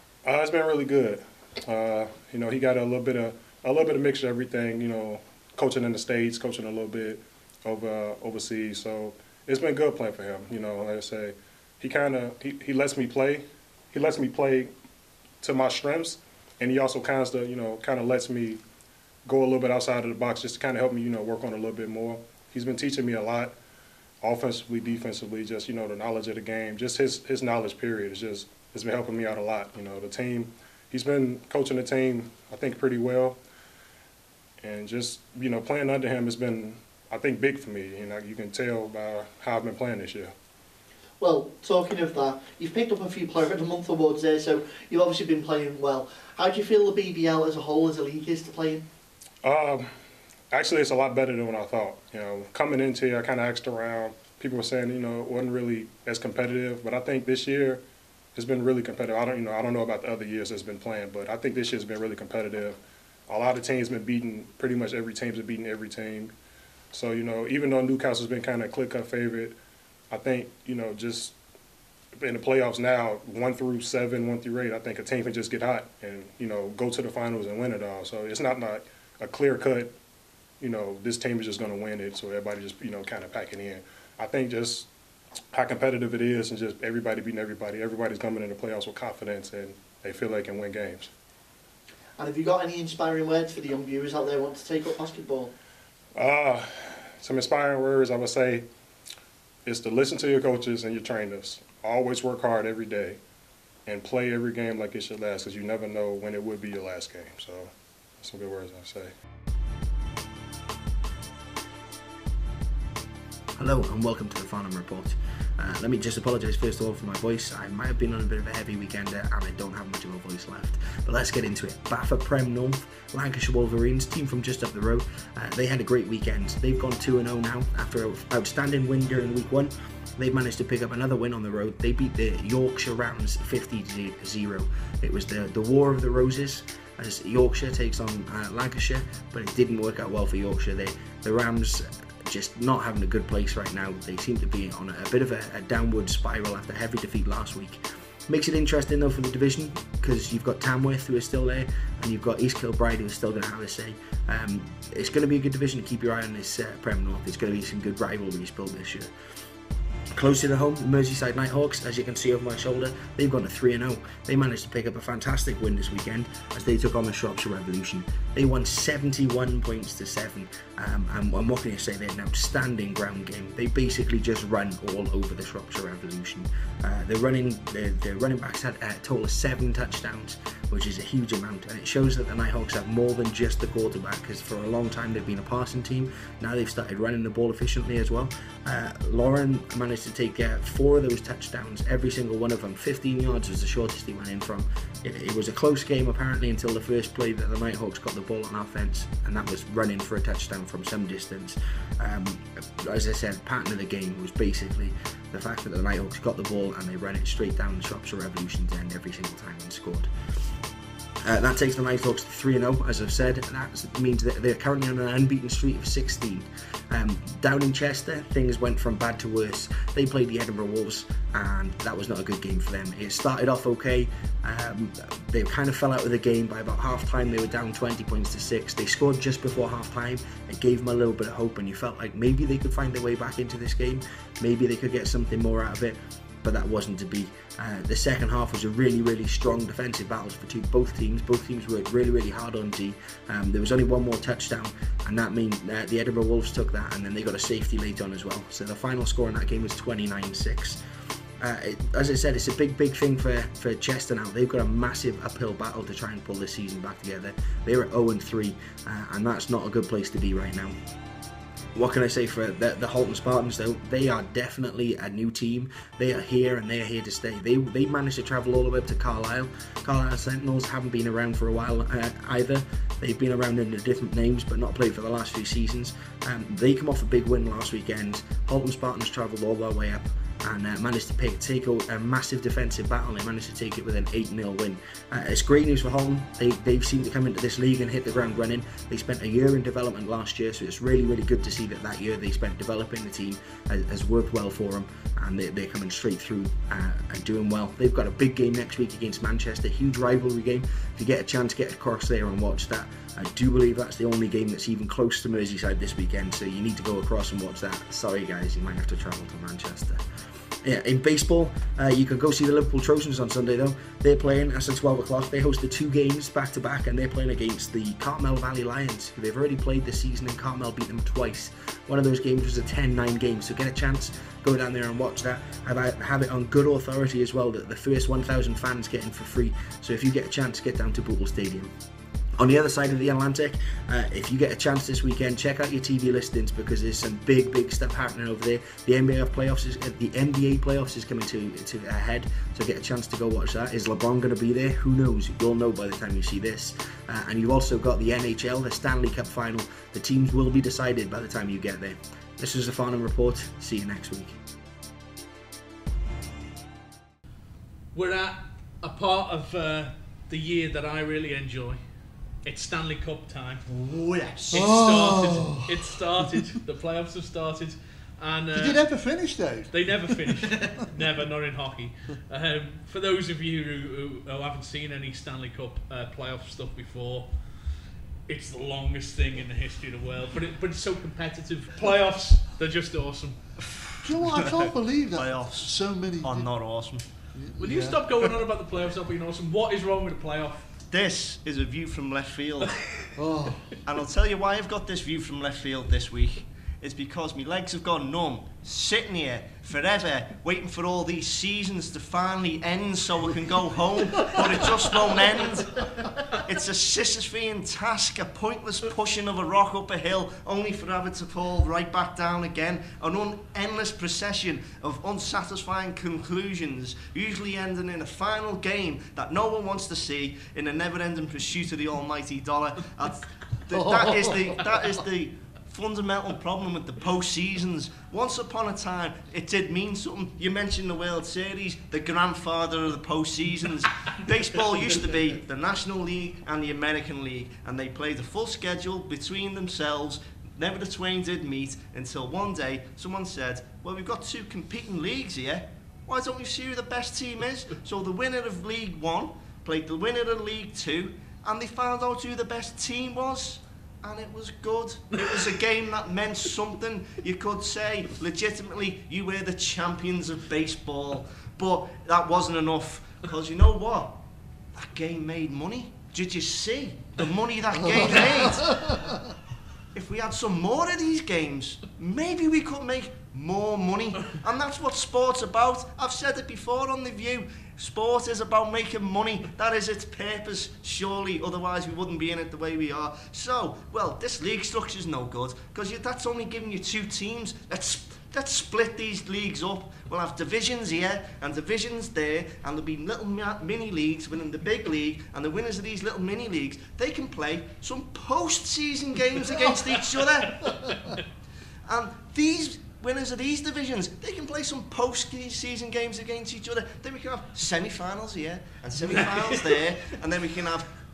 Uh, it's been really good. Uh, you know, he got a little bit of a little bit of mixture of everything. You know, coaching in the states, coaching a little bit over overseas. So it's been good playing for him. You know, like I say, he kind of he, he lets me play. He lets me play to my strengths, and he also kind of you know kind of lets me go a little bit outside of the box just to kind of help me you know work on a little bit more. He's been teaching me a lot, offensively, defensively, just you know the knowledge of the game, just his his knowledge period is just has been helping me out a lot. You know the team, he's been coaching the team I think pretty well, and just you know playing under him has been I think big for me. You know you can tell by how I've been playing this year. Well, talking of that, you've picked up a few Player of the Month awards there, so you've obviously been playing well. How do you feel the BBL as a whole, as a league, is to play in? Um, actually, it's a lot better than what I thought. You know, coming into here, I kind of asked around. People were saying, you know, it wasn't really as competitive, but I think this year has been really competitive. I don't, you know, I don't know about the other years that's been playing, but I think this year's been really competitive. A lot of teams been beating. Pretty much every team's been beating every team. So you know, even though Newcastle's been kind of clear-cut favorite, I think you know just in the playoffs now, one through seven, one through eight, I think a team can just get hot and you know go to the finals and win it all. So it's not like a clear cut, you know, this team is just going to win it. So everybody just you know kind of packing in. I think just how competitive it is and just everybody beating everybody. Everybody's coming in the playoffs with confidence and they feel they can win games. And have you got any inspiring words for the young viewers out there who want to take up basketball? Uh, some inspiring words I would say is to listen to your coaches and your trainers. Always work hard every day and play every game like it's your last because you never know when it would be your last game. So, some good words I say. Hello and welcome to the Farnham Report. Uh, let me just apologise first of all for my voice. I might have been on a bit of a heavy weekender and I don't have much of a voice left. But let's get into it. BAFA Prem North, Lancashire Wolverines, team from just up the road. Uh, they had a great weekend. They've gone 2 0 now after an outstanding win during week one. They've managed to pick up another win on the road. They beat the Yorkshire Rams 50 0. It was the, the War of the Roses as Yorkshire takes on uh, Lancashire, but it didn't work out well for Yorkshire. They, the Rams just not having a good place right now. They seem to be on a, a bit of a, a, downward spiral after heavy defeat last week. Makes it interesting though for the division because you've got Tamworth who are still there and you've got East Kilbride who are still going to have a say. Um, it's going to be a good division to keep your eye on this uh, Prem North. It's going to be some good rivalries built this year. Closer to home, Merseyside Nighthawks, as you can see over my shoulder, they've gone to 3 0. They managed to pick up a fantastic win this weekend as they took on the Shropshire Revolution. They won 71 points to 7, um, and, and what can you say? They're an outstanding ground game. They basically just run all over the Shropshire Revolution. Uh, they're running, their, their running backs had a total of 7 touchdowns, which is a huge amount, and it shows that the Nighthawks have more than just the quarterback because for a long time they've been a passing team. Now they've started running the ball efficiently as well. Uh, Lauren managed to take uh, four of those touchdowns, every single one of them. 15 yards was the shortest he went in from. It, it, was a close game apparently until the first play that the Nighthawks got the ball on offense, and that was running for a touchdown from some distance. Um, as I said, pattern of the game was basically the fact that the Nighthawks got the ball and they ran it straight down the Shropshire Revolution's end every single time and scored. Uh, that takes the Nighthawks to 3 0, as I've said. and That means that they're currently on an unbeaten streak of 16. Um, down in Chester, things went from bad to worse. They played the Edinburgh Wolves, and that was not a good game for them. It started off okay. Um, they kind of fell out of the game by about half time. They were down 20 points to 6. They scored just before half time. It gave them a little bit of hope, and you felt like maybe they could find their way back into this game. Maybe they could get something more out of it but that wasn't to be. Uh, the second half was a really, really strong defensive battle for two, both teams. Both teams worked really, really hard on D. Um, there was only one more touchdown, and that means uh, the Edinburgh Wolves took that, and then they got a safety late on as well. So the final score in that game was 29 6. Uh, it, as I said, it's a big, big thing for, for Chester now. They've got a massive uphill battle to try and pull this season back together. They're at 0 3, uh, and that's not a good place to be right now what can I say for the, the Halton Spartans though? They are definitely a new team. They are here and they are here to stay. They they managed to travel all the way up to Carlisle. Carlisle Sentinels haven't been around for a while uh, either. They've been around under different names but not played for the last few seasons. Um, they come off a big win last weekend. Halton Spartans travelled all their way up and uh, managed to pick, take a, a, massive defensive battle. They managed to take it with an 8 0 win. Uh, it's great news for Halton. They, they've seemed to come into this league and hit the ground running. They spent a year in development last year, so it's really, really good to see that that year they spent developing the team has, has worked well for them and they, are coming straight through uh, and doing well. They've got a big game next week against Manchester, huge rivalry game. If you get a chance, to get across there and watch that. I do believe that's the only game that's even close to Merseyside this weekend, so you need to go across and watch that. Sorry, guys, you might have to travel to Manchester in baseball, uh, you can go see the Liverpool Trojans on Sunday though. They're playing at 12 o'clock. They hosted two games back to back and they're playing against the Carmel Valley Lions. They've already played this season and Carmel beat them twice. One of those games was a 10-9 game, so get a chance, go down there and watch that. Have, have it on good authority as well that the first 1,000 fans get in for free. So if you get a chance, get down to Bootle Stadium. On the other side of the Atlantic, uh, if you get a chance this weekend, check out your TV listings because there's some big, big stuff happening over there. The NBA playoffs is uh, the NBA playoffs is coming to to a head, so get a chance to go watch that. Is LeBron going to be there? Who knows? You'll know by the time you see this. Uh, and you've also got the NHL, the Stanley Cup final. The teams will be decided by the time you get there. This is the Farnham Report. See you next week. We're at a part of uh, the year that I really enjoy. It's Stanley Cup time. Oh, yes. It Oh. started. It started. The playoffs have started. And uh, Did you never finish, Dave? they never finish. never, not in hockey. Um, for those of you who, who, who haven't seen any Stanley Cup uh, playoff stuff before, it's the longest thing in the history of the world. But it, but it's so competitive. Playoffs, they're just awesome. Do you know what? I can't believe that Playoffs so many. are not awesome. Will you stop going on about the playoffs not being awesome? What is wrong with the playoff? This is a view from left field. Oh, and I'll tell you why I've got this view from left field this week. It's because my legs have gone numb, sitting here forever, waiting for all these seasons to finally end so I can go home, but it just won't end. It's a Sisyphean task, a pointless pushing of a rock up a hill, only for having to fall right back down again. An un- endless procession of unsatisfying conclusions, usually ending in a final game that no one wants to see in a never-ending pursuit of the almighty dollar. That is the that is the fundamental problem with the post-seasons. Once upon a time, it did mean something. You mentioned the World Series, the grandfather of the post-seasons. Baseball used to be the National League and the American League, and they played a full schedule between themselves. Never the twain did meet until one day someone said, well, we've got two competing leagues here. Why don't we see who the best team is? So the winner of League One played the winner of League Two, and they found out who the best team was and it was good. It was a game that meant something. You could say, legitimately, you were the champions of baseball. But that wasn't enough, because you know what? That game made money. Did you see the money that game made? If we had some more of these games, maybe we could make more money. And that's what sport's about. I've said it before on The View. Sport is about making money. That is its purpose, surely. Otherwise, we wouldn't be in it the way we are. So, well, this league structure's no good because that's only giving you two teams. Let's let's split these leagues up. We'll have divisions here and divisions there, and there'll be little mini leagues within the big league. And the winners of these little mini leagues, they can play some post-season games against each other. And these winners of these divisions, they can play some post-season games against each other. Then we can have semi-finals here and semi-finals there, and then we can have